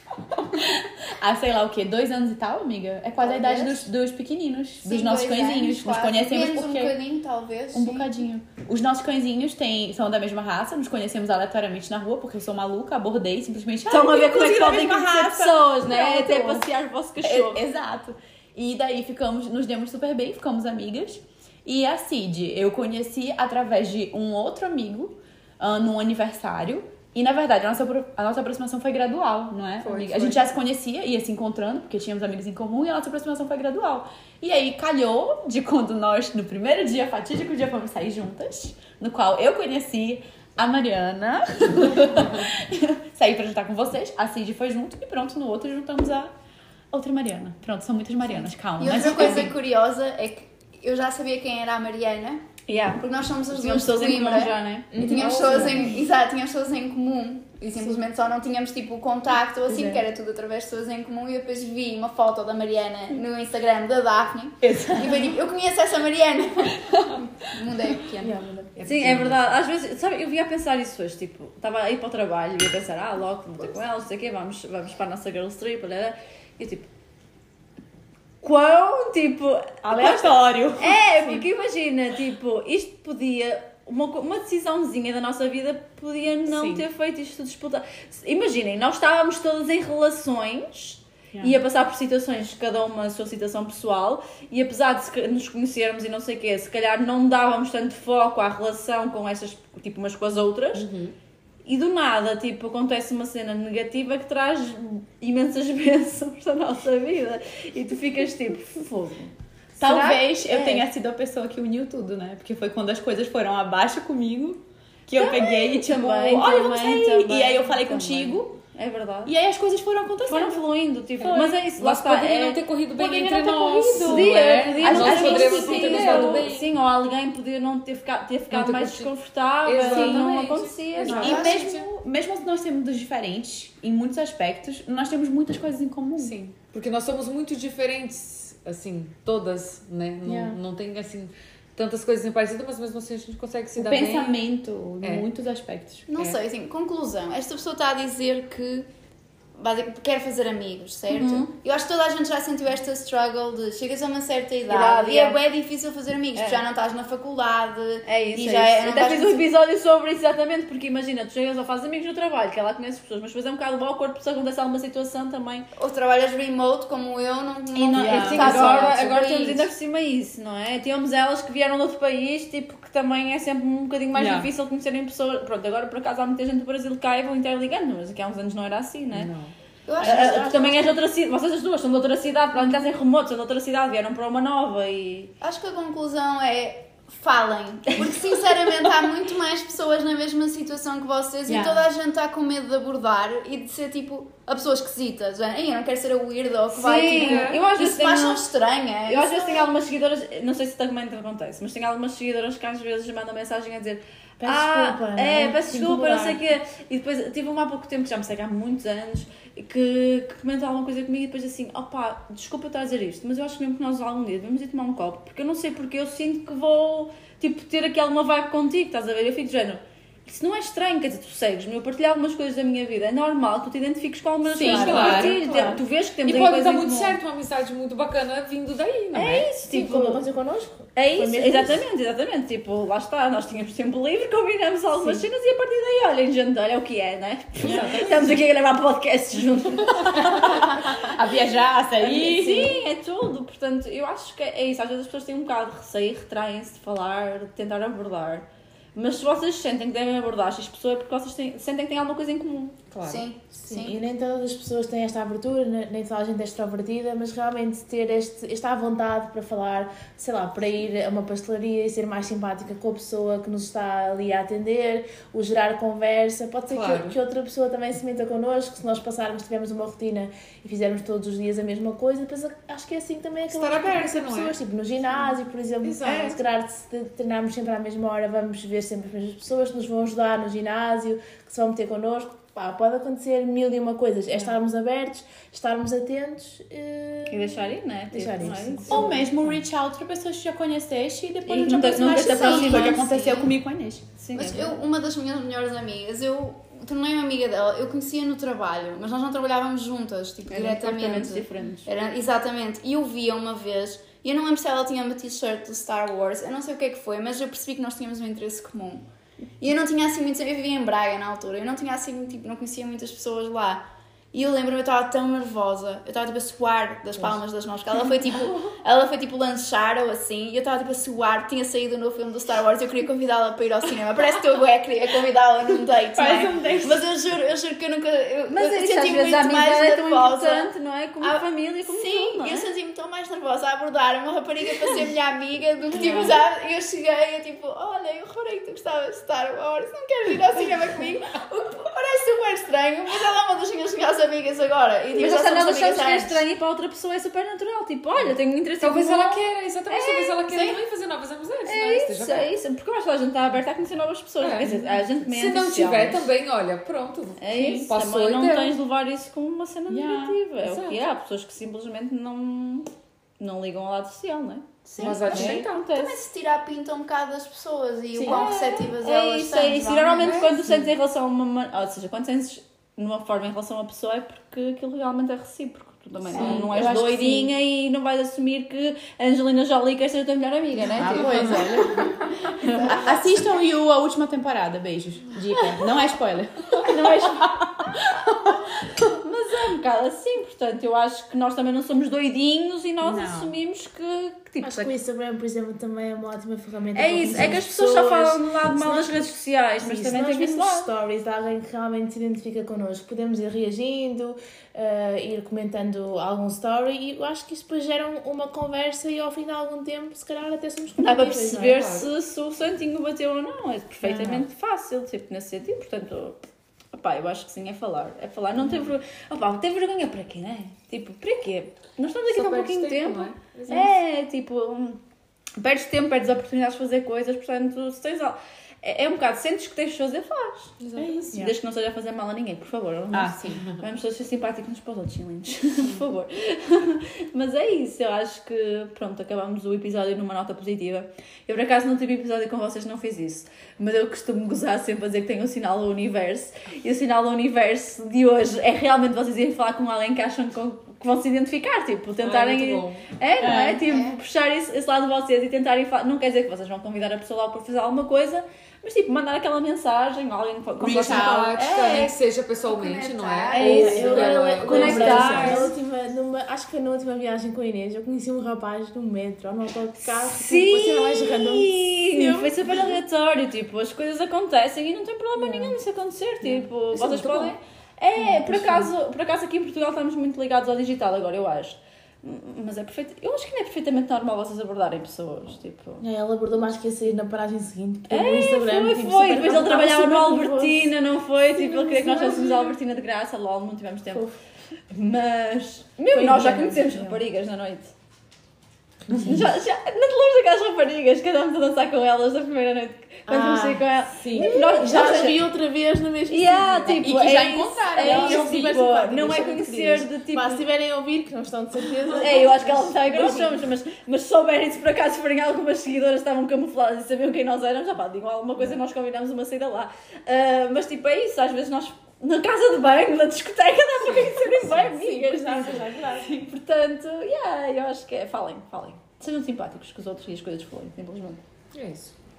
Há sei lá o quê, dois anos e tal, amiga? É quase a Talvez. idade dos, dos pequeninos, dos Sim, nossos dois cãezinhos. anos, Nos conhecemos Menos porque. um bocadinho, talvez. Um sim. bocadinho. Os nossos cãezinhos têm, são da mesma raça, nos conhecemos aleatoriamente na rua, porque eu sou maluca, abordei simplesmente. Estão "Ai, a ver como é que podem conhecer raça." pessoas, né? Pronto. Até passear o vosso cachorro. É, exato. E daí ficamos, nos demos super bem, ficamos amigas. E a Cid, eu conheci através de um outro amigo ah, num aniversário. E na verdade, a nossa, a nossa aproximação foi gradual, não é? Foi, foi. A gente já se conhecia, ia se encontrando, porque tínhamos amigos em comum, e a nossa aproximação foi gradual. E aí calhou de quando nós, no primeiro dia, fatídico dia, fomos sair juntas, no qual eu conheci a Mariana. Saí pra jantar com vocês, a Cid foi junto, e pronto, no outro juntamos a outra Mariana. Pronto, são muitas Marianas, calma. E outra coisa curiosa é que eu já sabia quem era a Mariana, Yeah. porque nós somos as Tínhamos duas de pessoas em comum Coimbra. já, né? E tínhamos pessoas em, exato, tínhamos pessoas em comum. E simplesmente só não tínhamos tipo contacto ou assim, Pois é. que era tudo através de pessoas em comum. E eu depois vi uma foto da Mariana no Instagram da Daphne. Exato. E foi tipo, eu conheço essa Mariana. o mundo é pequeno. Sim, é verdade. Às vezes, sabe, eu vinha a pensar isso hoje, tipo, estava a ir para o trabalho e ia pensar, ah, logo vou ter com ela, não sei o quê, vamos, vamos para a nossa girls trip, olha, e tipo, quão, tipo, Aleatório. é, porque imagina, tipo, isto podia, uma, uma decisãozinha da nossa vida podia não Sim. ter feito isto tudo disputar. Imaginem, nós estávamos todas em relações Yeah. ia passar por situações, cada uma a sua situação pessoal, e apesar de nos conhecermos e não sei o quê, se calhar não dávamos tanto foco à relação com essas, tipo, umas com as outras, e do nada, tipo, acontece uma cena negativa que traz imensas bênçãos da nossa vida, e tu ficas tipo, fogo. Talvez eu é. tenha sido a pessoa que uniu tudo, né? Porque foi quando as coisas foram abaixo comigo que eu peguei e tipo, também, olha, vamos também, sair. também, e aí eu falei também. contigo. É verdade. E aí as coisas foram acontecendo. Foram fluindo, tipo, Foi. mas é isso, lá Mas está. poderia é- não ter corrido bem poderia entre não ter nós. corrido. não Podia, é? podia Às não vezes ter poderíamos não ter dado bem. Sim, ou alguém podia não ter ficado, ter ficado mais curtido. desconfortável e não Exatamente. acontecia. não é? E mesmo, mesmo se nós temos diferentes em muitos aspectos, nós temos muitas coisas em comum. Sim, porque nós somos muito diferentes, assim, todas, né? Não, Yeah. não tem, assim, tantas coisas em parecido, mas mesmo assim a gente consegue se O dar bem. pensamento É. em muitos aspectos. Não É. sei, assim, conclusão. Esta pessoa está a dizer que quer fazer amigos, certo? Eu acho que toda a gente já sentiu esta struggle de chegas a uma certa idade, Idade, e é é. bem difícil fazer amigos, É. porque já não estás na faculdade. É isso, e é já isso. não Até fiz um fazer- episódio sobre isso exatamente, porque imagina, tu chegas ou fazes amigos no trabalho, que ela conhece pessoas, mas depois é um bocado awkward porque se acontece alguma situação também. Ou trabalhas remote como eu, não, não, E não, Yeah. assim, tá agora, agora temos isso. ainda por cima isso, não é? Temos elas que vieram de outro país, tipo, que também é sempre um bocadinho mais Yeah. difícil conhecerem pessoas. Pronto, agora por acaso há muita gente do Brasil que cá e vão interligando, mas aqui há uns anos não era assim, não é? Eu acho, Ah, ah, acho- tu também és de outra cidade, vocês as duas são de outra cidade, para onde estás em remoto, são de outra cidade, vieram para uma nova e. acho que a conclusão é falem, porque sinceramente há muito mais pessoas na mesma situação que vocês Yeah. e toda a gente está com medo de abordar e de ser tipo a pessoa esquisita. Já, "Ei, eu não quero ser a weirdo que vai Sim, tipo. eu às vezes tenho- estranha. Eu às vezes é- tenho algumas seguidoras, não sei se também te acontece, mas tenho algumas seguidoras que às vezes mandam mensagem a dizer Peço ah, desculpa, é, né? peço desculpa, não sei o incomodar." quê. E depois tive uma há pouco tempo, que já me segue há muitos anos, que, que comentou alguma coisa comigo e depois assim, opá, desculpa estar a dizer isto, mas eu acho mesmo que nós algum dia devemos ir tomar um copo, porque eu não sei porque eu sinto que vou, tipo, ter aqui alguma vibe contigo, estás a ver? Eu fico de género. Isso não é estranho, quer dizer, tu segues-me, eu partilho algumas coisas da minha vida. É normal que tu te identifiques com algumas Sim, coisas que eu claro, partilho. claro. Tu vês que temos E pode dar em muito certo, uma amizade muito bacana vindo daí, não é? É isso, Tipo, tipo. como aconteceu connosco. É isso, exatamente, exatamente. Tipo, lá está, nós tínhamos tempo livre, combinamos algumas cenas e a partir daí, olhem, gente, olha o que é, né? Estamos aqui a gravar podcasts juntos. A viajar, a sair. Sim, é tudo. Portanto, eu acho que é isso. Às vezes as pessoas têm um bocado de receio, retraem-se de falar, de tentar abordar. Mas se vocês sentem que devem abordar X pessoa é porque vocês têm, sentem que têm alguma coisa em comum. Claro. Sim, Sim, sim. e nem todas as pessoas têm esta abertura, ne- nem toda a gente é extrovertida, mas realmente ter este, esta à vontade para falar, sei lá, para ir a uma pastelaria e ser mais simpática com a pessoa que nos está ali a atender, o gerar conversa. Pode ser Claro. que, que outra pessoa também se meta connosco, se nós passarmos, tivermos uma rotina e fizermos todos os dias a mesma coisa, depois acho que é assim que também Estar acabamos por aberta, conhecer não é? pessoas, tipo no ginásio, por exemplo, Exato. se calhar se treinarmos sempre à mesma hora, vamos ver sempre as mesmas pessoas que nos vão ajudar no ginásio, que se vão meter connosco. Pá, pode acontecer mil e uma coisas. É estarmos abertos, estarmos atentos. eh, E deixar ir, né? Tipo, Deixar ir, não é sim. Ou mesmo reach out para pessoas que já conheceste e depois E não te nunca- nunca te o que aconteceu sim. comigo com a Inês. Sim, Mas é eu, uma das minhas melhores amigas, eu tornei-me amiga dela, eu conhecia no trabalho, mas nós não trabalhávamos juntas, tipo, Eram diretamente. diferentes. Era, exatamente. E eu via uma vez, e eu não lembro se ela tinha uma t-shirt do Star Wars, eu não sei o que é que foi, mas eu percebi que nós tínhamos um interesse comum. E eu não tinha assim muitos. Eu vivia em Braga na altura, eu não tinha assim, tipo, não conhecia muitas pessoas lá. E eu lembro-me, eu estava tão nervosa, eu estava tipo a suar das palmas das mãos, porque ela foi tipo, ela foi tipo lanchar ou assim, e eu estava tipo a suar, tinha saído no filme do Star Wars, eu queria convidá-la para ir ao cinema. Parece que eu é, queria convidá-la num date, não é? um date. Mas eu juro, eu juro que eu nunca. Eu, Mas eu é isso, senti a muito mais é nervosa. importante, não é? Como Ah, família, como Sim, tudo, não é? eu senti-me tão mais nervosa a abordar uma rapariga para ser minha amiga do que tipo, sabe? Eu cheguei e tipo, olha, eu reparei que tu gostavas de Star Wars, não queres ir ao cinema comigo? O que parece super estranho, mas ela é uma das minhas melhores amigas agora. E, tipo, Mas já essa achamos amigas que é estranho e para outra pessoa é super natural. Tipo, olha, tenho interesse Talvez ela queira, exatamente, talvez ela queira também fazer novas amizades. não É Esteja isso, é isso. Porque eu acho que a gente está aberta a conhecer novas pessoas. É. A gente também é Se não tiver mas- também, olha, pronto. É isso, Passou também não tens de levar isso como uma cena Yeah, negativa. É o que é. Há pessoas que simplesmente não, não ligam ao lado social, não é? Sim, mas É, tentar. Também acontece. se tira a pinta um bocado das pessoas e o quão receptivas É elas isso, são. é isso. E normalmente quando tu sentes em relação a uma. ma- Ou seja, quando sentes numa forma em relação uma pessoa é porque aquilo realmente é recíproco. Tu também não, não és doidinha e não vais assumir que Angelina Jolie quer ser a tua melhor amiga, né? Ah, Tipo, pois, olha. A- Assistam You a última temporada, beijos. Dica, não é spoiler. Não és... Mas é um bocado assim, portanto, eu acho que nós também não somos doidinhos e nós Não. assumimos que, que tipo. Acho que o Instagram, por exemplo, também é uma ótima ferramenta É isso, é que as conhecermos pessoas só falam do lado mal das redes sociais, mas Sim, também tem vemos lado. stories de alguém que realmente se identifica connosco, podemos ir reagindo, eh, ir comentando algum story e eu acho que isso depois gera um- uma conversa e ao fim de algum tempo, se calhar até somos Dá para é? perceber se, se o santinho bateu ou não, é perfeitamente fácil, tipo, nesse sentido, portanto, opá, eu acho que sim, é falar, é falar, não ter vergonha, opá, ter vergonha para quê, né? Tipo, para quê? Nós estamos aqui há um pouquinho de tempo, tempo, é? é, tipo, perdes tempo, perdes oportunidades de fazer coisas, portanto, se tens algo, é, é um bocado, sentes que tens de fazer, faz. É isso. Desde que não seja a fazer mal a ninguém, por favor. Vamos, Ah, sim. Vamos todos ser simpáticos uns para os outros, lindos. por favor. Mas é isso, eu acho que, pronto, acabamos o episódio numa nota positiva. Eu, por acaso, não tive episódio com vocês, não fiz isso. Mas eu costumo gozar sempre a dizer que tenho um sinal ao universo. E o sinal ao universo de hoje é realmente vocês irem falar com alguém que acham que que vão se identificar, tipo, tentarem. Ah, muito bom. É, não é? É, Tipo, puxar esse, esse lado de vocês e tentarem falar. Não quer dizer que vocês vão convidar a pessoa lá para fazer alguma coisa, mas tipo, mandar aquela mensagem, alguém com Reach vocês- out, É. que seja pessoalmente, não é? É isso, Eu, não eu, é, eu, conectar. na última, numa, acho que foi na última viagem com a Inês, eu conheci um rapaz no metro, no autocarro, Sim, tipo, a cena mais random. foi super aleatório, tipo, as coisas acontecem e não tem problema nenhum nisso acontecer, tipo, Isso é vocês podem... É, por acaso, por acaso aqui em Portugal estamos muito ligados ao digital agora, eu acho. Mas é perfeito, eu acho que não é perfeitamente normal vocês abordarem pessoas, tipo... É, Ela abordou mais que ia sair na paragem seguinte, porque É, no Instagram, foi, tipo, foi. Depois ele trabalhava no nervoso. Albertina, não foi? Tipo, ele queria que nós sim, fôssemos sim. a Albertina de graça, LOL, não tivemos tempo. Fofo. Mas, meu, Foi nós já conhecemos sim. raparigas na noite. Já, já, não te lembras daquelas raparigas que andámos a dançar com elas na primeira noite? Quando Ah, comecei com elas? sim. Nós, Já as vi outra vez no mesmo Yeah, tipo, E que já é isso, encontraram, É isso, tipo, não é conhecer de tipo. Pá, se estiverem a ouvir, que não estão de certeza. É, eu acho que elas sabem quem nós somos, mas, mas se souberem se por acaso forem algumas seguidoras estavam camufladas e sabiam quem nós éramos, já pá, digam alguma coisa, nós combinamos uma saída lá. Ah, mas tipo, é isso, às vezes nós na casa de banho, na discoteca, dá para conhecerem bem amigas. Pois não, tipo. pois não, é verdade. Portanto, yeah, eu acho que é, falem, falem. Sejam simpáticos com os outros e as coisas fluem, simplesmente. É isso.